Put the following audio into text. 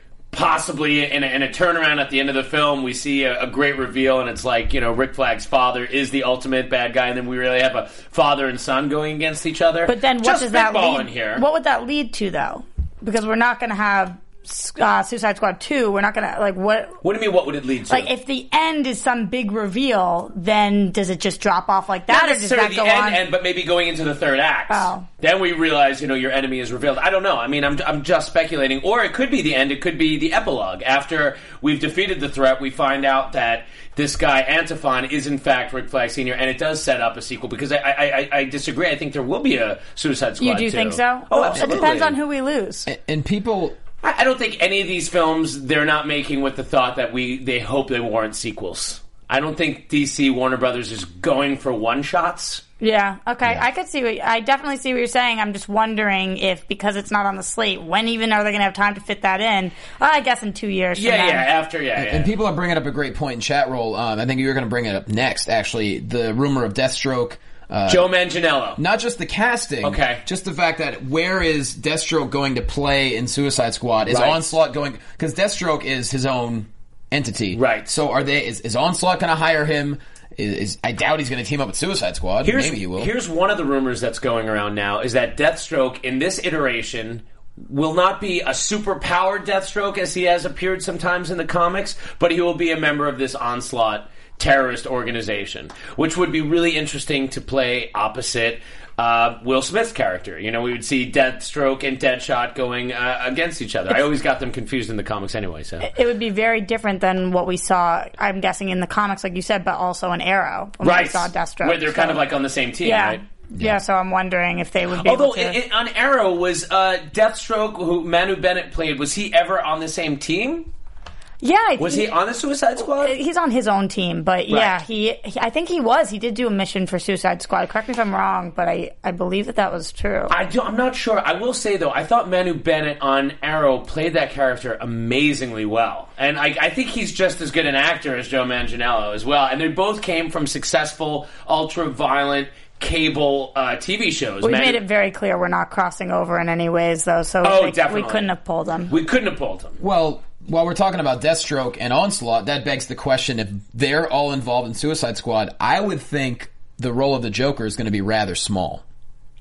Possibly in a, in a turnaround at the end of the film, we see a, a great reveal, and it's like you know Rick Flag's father is the ultimate bad guy, and then we really have a father and son going against each other. But then, what Just does that spitballing lead? Here. What would that lead to, though? Because we're not going to have uh, Suicide Squad two, we're not gonna like what What do you mean? What would it lead to? like if the end is some big reveal, then does it just drop off like that, not or does necessarily that the go end, on? end, but maybe going into the third act. Oh. Then we realize, you know, your enemy is revealed. I don't know. I mean, I'm, I'm just speculating. Or it could be the end. It could be the epilogue. After we've defeated the threat, we find out that this guy, Antiphon, is in fact Rick Flag Sr., and it does set up a sequel because I, I, I, I disagree. I think there will be a Suicide Squad. you do too. think so? Oh, Well, absolutely. It depends on who we lose. And people I, I don't think any of these films they're not making with the thought that we they hope they warrant sequels. I don't think DC Warner Brothers is going for one shots. yeah. Okay. I could see what I definitely see what you're saying. I'm just wondering if because it's not on the slate, when even are they going to have time to fit that in? Well, I guess in two years. from Yeah, yeah. then. After yeah, yeah. And people are bringing up a great point in chat roll. Um, I think you were going to bring it up next, actually. The rumor of Deathstroke. Uh, Joe Manganiello. Not just the casting. Okay. Just the fact that where is Deathstroke going to play in Suicide Squad? Is Right. Onslaught going. Because Deathstroke is his own entity. Right. So are they. Is, is Onslaught going to hire him? Is, is I doubt he's going to team up with Suicide Squad. Here's, Maybe he will. here's one of the rumors that's going around now is that Deathstroke in this iteration will not be a super powered Deathstroke as he has appeared sometimes in the comics, but he will be a member of this onslaught terrorist organization, which would be really interesting to play opposite uh, Will Smith's character. You know, we would see Deathstroke and Deadshot going uh, against each other. I always got them confused in the comics anyway. So It would be very different than what we saw. I'm guessing in the comics, like you said, but also in Arrow. When right, We saw Deathstroke. where they're kind of so- like on the same team, yeah. right? yeah. So I'm wondering if they would be. Although able to, i- i- on Arrow was uh, Deathstroke, who Manu Bennett played, was he ever on the same team? yeah, I Was he think- on the Suicide Squad? He's on his own team, but yeah, he, he. I think he was. He did do a mission for Suicide Squad. Correct me if I'm wrong, but I, I believe that that was true. I do, I'm not sure. I will say though, I thought Manu Bennett on Arrow played that character amazingly well, and I, I think he's just as good an actor as Joe Manganiello as well. And they both came from successful, ultra-violent cable uh, TV shows. we Manu- made it very clear we're not crossing over in any ways, though. So Oh, they- definitely. we couldn't have pulled him. We couldn't have pulled him. Well, while we're talking about Deathstroke and Onslaught, that begs the question if they're all involved in Suicide Squad, I would think the role of the Joker is going to be rather small.